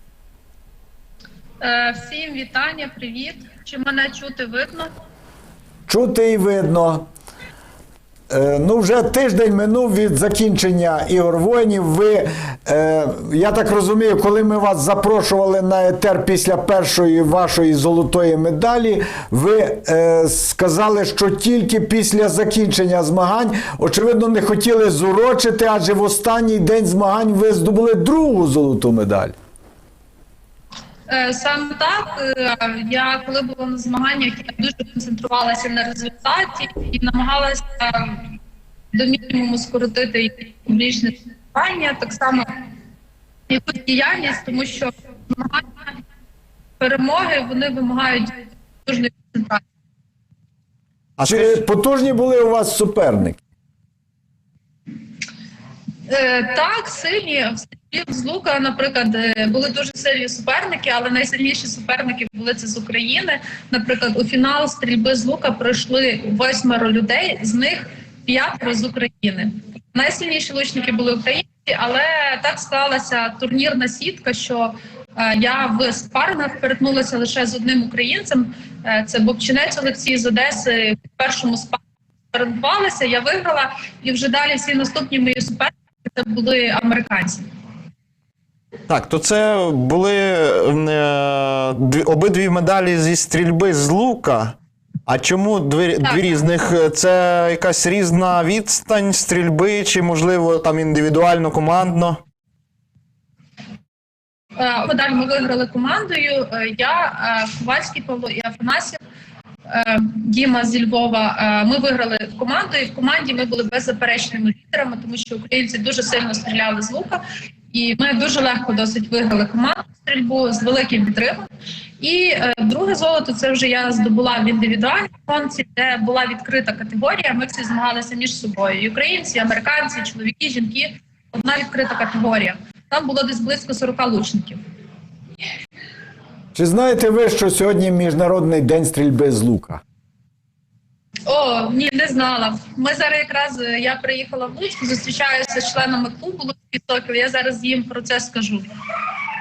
Е, Всім вітання, привіт. Чи мене чути видно? Чути і видно. Е, ну, вже тиждень минув від закінчення ігор воїнів. Ви, е, я так розумію, коли ми вас запрошували на етер після першої вашої золотої медалі, ви е, сказали, що тільки після закінчення змагань, очевидно, не хотіли зурочити, адже в останній день змагань ви здобули другу золоту медаль. Е, Саме так, е, я коли була на змаганнях, я дуже концентрувалася на результаті і намагалася до мінімуму скоротити публічне спілкування, так само якусь діяльність, тому що змагання перемоги вони вимагають дуже концентрації. А Чи потужні були у вас суперники? Е, Так, сильні з лука, наприклад, е, були дуже сильні суперники, але найсильніші суперники були це з України. Наприклад, у фінал стрільби з лука пройшли восьмеро людей, з них п'ятеро з України. Найсильніші лучники були українці, але так склалася турнірна сітка, що е, я в спаринах перетнулася лише з одним українцем. Е, Це Бобчинець Олексій з Одеси. В першому перебувалася, я виграла, і вже далі всі наступні мої суперники це були американці. Так, то це були е, дві, обидві медалі зі стрільби з лука. А чому дві, дві різних? Це якась різна відстань стрільби, чи, можливо, там індивідуально, командно? Е, Медаль ми виграли командою. Е, Я, е, Ковальський Павло і Афанасів, е, Діма зі Львова. Е, Ми виграли командою. В команді ми були беззаперечними лідерами, тому що українці дуже сильно стріляли з лука, і ми дуже легко досить виграли команду стрільбу з великим відривом. І е, друге золото це вже я здобула в індивідуальній гонці, де була відкрита категорія. Ми всі змагалися між собою. І українці, і американці, чоловіки, жінки. Одна відкрита категорія. Там було десь близько 40 лучників. Чи знаєте ви, що сьогодні Міжнародний день стрільби з лука? О, ні, не знала. Ми зараз якраз е, я приїхала в Луцьк, зустрічаюся з членами клубу Луцький Сокіл. Я зараз їм про це скажу.